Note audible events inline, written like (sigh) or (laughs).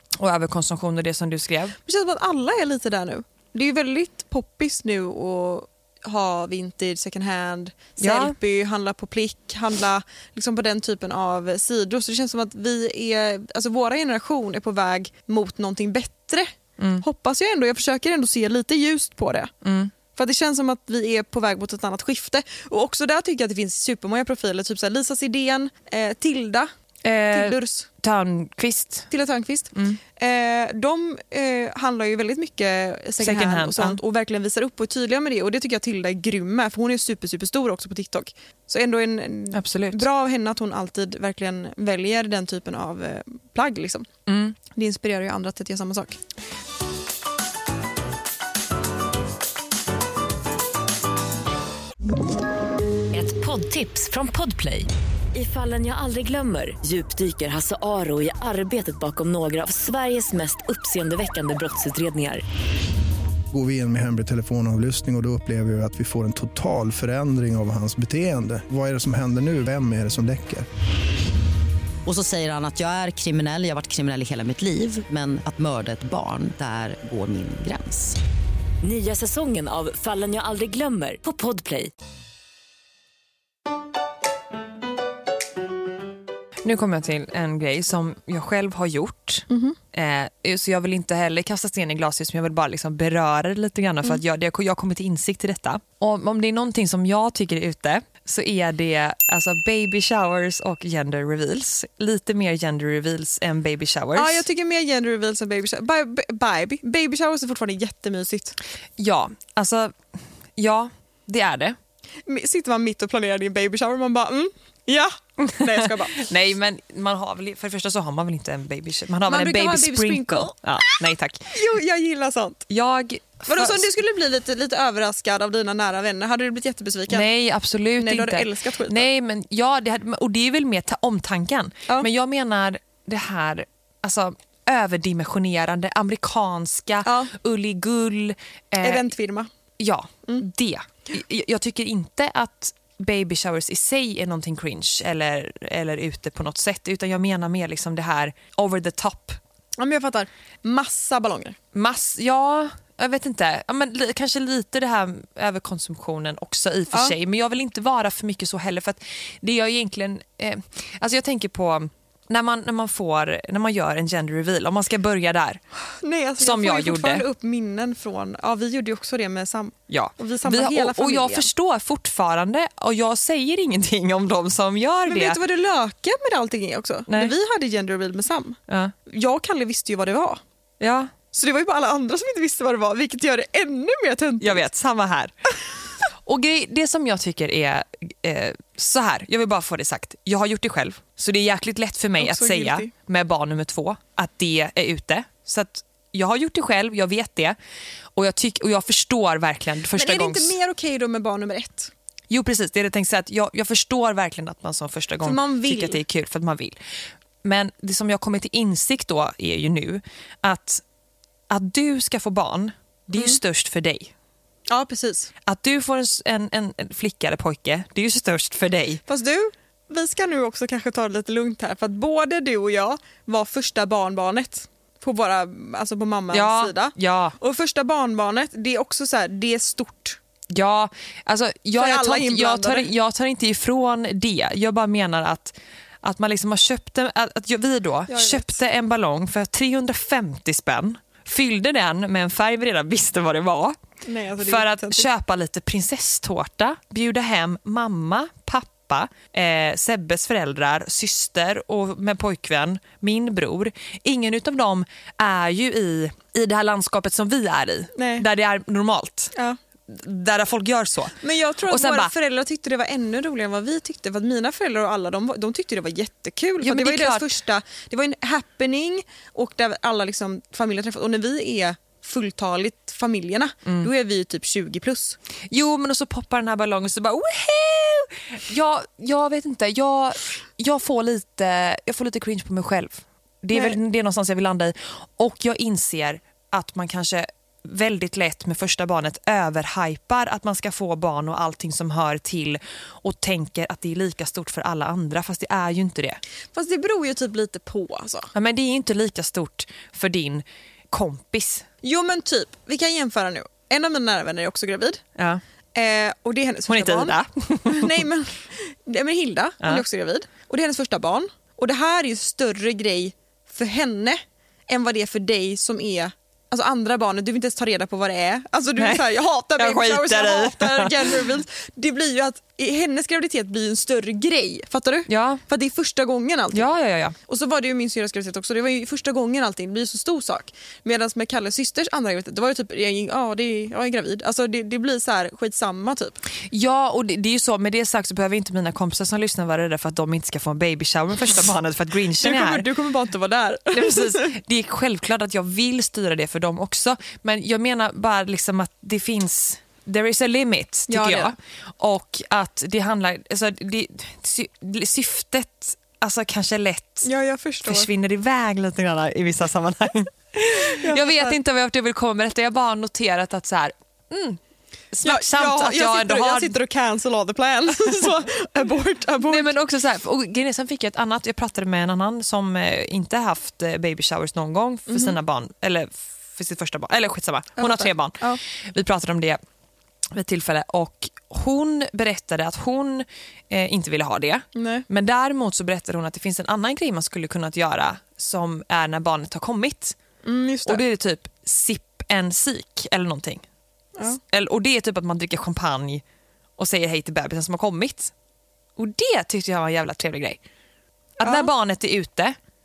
och överkonsumtion och det som du skrev. Det känns som att alla är lite där nu. Det är ju väldigt poppis nu att ha vintage, second hand, Ja. selfie, handla på plick, handla liksom på den typen av sidor. Så det känns som att vi är, alltså våra generation är på väg mot någonting bättre. Mm. Hoppas jag ändå. Jag försöker ändå se lite ljust på det. För att det känns som att vi är på väg mot ett annat skifte. Och också där tycker jag att det finns supermånga profiler. Typ så här Lisa Sidén, eh, Tilda, Eh, Tildurs. Törnqvist. Tilda Törnqvist. Mm. Eh, de eh, handlar ju väldigt mycket second, Second hand, hand, och sånt och verkligen visar upp och är tydliga med det. Och det tycker jag Tilda är grym med för hon är super, super stor också på TikTok. Så ändå en, en Absolut. bra av henne att hon alltid verkligen väljer den typen av eh, plagg. Liksom. Mm. Det inspirerar ju andra till att göra samma sak. Ett poddtips från Podplay. I fallen jag aldrig glömmer djupdyker Hasse Aro i arbetet bakom några av Sveriges mest uppseendeväckande brottsutredningar. Går vi in med hemlig telefonavlyssning och, och då upplever vi att vi får en total förändring av hans beteende. Vad är det som händer nu? Vem är det som läcker? Och så säger han att jag är kriminell, jag har varit kriminell i hela mitt liv men att mörda ett barn, där går min gräns. Nya säsongen av Fallen jag aldrig glömmer på Podplay. Nu kommer jag till en grej som jag själv har gjort. Mhm. Eh, så jag vill inte heller kasta sten i glashus men jag vill bara liksom beröra det lite grann Mm. för att jag, det, jag har kommit till insikt i detta. Om, om det är någonting som jag tycker är ute så är det alltså baby showers och gender reveals. Lite mer gender reveals än baby showers. Ja, jag tycker mer gender reveals än baby showers. Bi- bi- Baby. baby showers är fortfarande jättemysigt. ja, alltså, ja, det är det. M- Sitter man mitt och planerar din baby shower man bara mm, ja. Nej (laughs) jag ska bara. Nej, men man har väl, för det första så har man väl inte en baby shower. Man har Man väl en brukar baby, ha en baby sprinkle. sprinkle. Ja, nej tack. Jo, jag gillar sånt. Jag... Vadå, så om du skulle bli lite, lite överraskad av dina nära vänner, hade du blivit jättebesviken? Nej, absolut Nej, du inte. hade älskat skiten. Nej, men ja, det hade, och det är väl mer ta- omtanken. Ja. Men jag menar det här alltså, överdimensionerande amerikanska, Ja. ulligull. eh, Eventfirma. Mm. Ja, det. Jag, jag tycker inte att baby showers i sig är någonting cringe eller, eller ute på något sätt utan jag menar mer liksom det här over the top. Ja, men jag fattar. Massa ballonger. Mass, ja, jag vet inte. Ja, men li, kanske lite det här överkonsumtionen också i och för Ja. sig men jag vill inte vara för mycket så heller för att det jag egentligen, eh, alltså jag tänker på när man, när, man får, när man gör en gender reveal, om man ska börja där. Nej, alltså, Som jag får jag ju fortfarande gjorde. upp minnen från... Ja, vi gjorde ju också det med Sam. Ja. Och vi samlar har- hela och, och familjen. jag förstår fortfarande och jag säger ingenting om de som gör Men det. vet du vad det lökiga med allting är också? När vi hade gender reveal med Sam, Ja. jag och Kalle visste ju vad det var. ja, Så det var ju bara alla andra som inte visste vad det var, vilket gör det ännu mer töntigt. jag vet. Samma (laughs) här. Och grej, Det som jag tycker är eh, så här, jag vill bara få det sagt. Jag har gjort det själv, så det är jäkligt lätt för mig Också att säga guilty. med barn nummer två att det är ute. Så att jag har gjort det själv, jag vet det och jag, tyck, och jag förstår verkligen första Men är det gångs... inte mer okej då med barn nummer ett? Jo precis, det är det jag tänkte säga. Att jag, jag förstår verkligen att man som första gång man vill. tycker att det är kul för att man vill. Men det som jag kommit till insikt då är ju nu att, att du ska få barn, det är Mm. ju störst för dig. Ja, precis. Att du får en, s- en, en, en flicka eller pojke, det är ju störst för dig. Fast du, vi ska nu också kanske ta det lite lugnt här för att både du och jag var första barnbarnet på, våra, alltså på mammans Ja, sida. ja. Och första barnbarnet, det är också så här, det är stort. Ja, alltså, jag, För jag, alla tar, jag, tar, inblandade. jag tar inte ifrån det. Jag bara menar att, att man liksom har köpt en, att, att jag- vi då vet. köpte en ballong för 350 spänn, fyllde den med en färg vi redan visste vad det var. Nej, alltså, det är för att jättetöntigt. köpa lite prinsesstårta, bjuda hem mamma, pappa, eh, Sebbes föräldrar, syster och med pojkvän, min bror. Ingen utav dem är ju i, i det här landskapet som vi är i, Nej. där det är normalt Ja. där folk gör så. Men jag tror Och att sen våra bara- föräldrar tyckte det var ännu roligare än vad vi tyckte. För att mina föräldrar och alla de, var- de tyckte det var jättekul. För men att det, det var ju är deras klart. första, det var ju en happening och där alla liksom, familjer träffas. Och när vi är fulltaligt familjerna, Mm. då är vi ju typ 20 plus. Jo, men och så poppar den här ballongen och så bara woho! Jag, jag vet inte, jag, jag, får lite, jag får lite cringe på mig själv. Det är, Nej. väl, det är någonstans jag vill landa i. Och jag inser att man kanske väldigt lätt med första barnet överhypar att man ska få barn och allting som hör till och tänker att det är lika stort för alla andra fast det är ju inte det. Fast det beror ju typ lite på alltså. Ja, men det är ju inte lika stort för din kompis. Jo men typ, vi kan jämföra nu. En av mina nära vänner är också gravid. Ja. Eh, och det är hennes Hon första heter barn. (laughs) Nej men, nej, men Hilda, hon är också gravid. Och det är hennes första barn. Och det här är ju större grej för henne än vad det är för dig som är Alltså andra barnet, du vill inte ens ta reda på vad det är. Alltså du är Nej. såhär, jag hatar Jag baby showers, skiter jag i. hatar gender reveals. Det blir ju att hennes graviditet blir ju en större grej, fattar du? Ja. För att det är första gången allting. Ja, ja, ja, ja. Och så var det ju min syrras graviditet också, det var ju första gången allting, det blir ju så stor sak. Medan med Kalles systers andra graviditet, det var ju typ, ja det är, jag är gravid. Alltså det, det blir så här skitsamma typ. Ja, och det, det är ju så. Med det sagt så behöver inte mina kompisar som lyssnar vara rädda för att de inte ska få en baby shower med första barnet för att grinchen är här. bara inte vara där. Nej, Precis. (laughs) Det är självklart att jag vill styra det för dem också. Men jag menar bara liksom att det finns... There is a limit, tycker Ja, det är jag. Och att det handlar... Alltså, det, sy, syftet alltså, kanske lätt (laughs) Ja, jag förstår. försvinner iväg lite grann i vissa sammanhang. (laughs) jag vet inte vart jag vill komma med detta. Jag har bara noterat att så här... Mm, smärtsamt att jag, sitter, ändå och- har... jag sitter och cancel all the plan. (laughs) så abort, abort. Nej, men också så här, och grejen är, sen fick jag ett annat, jag pratade med en annan som eh, inte haft eh, baby showers någon gång Mhm. för sina barn, eller för sitt första barn, eller skitsamma, hon har tre barn. Ja. Vi pratade om det vid ett tillfälle och hon berättade att hon eh, inte ville ha det. Nej. Men däremot så berättade hon att det finns en annan grej man skulle kunna göra som är när barnet har kommit. Mm, just det. Och då är det typ sip and seek eller någonting. S- Eller, och det är typ att man dricker champagne och säger hej till bebisen som har kommit. Och det tyckte jag var en jävla trevlig grej. Att när barnet är ute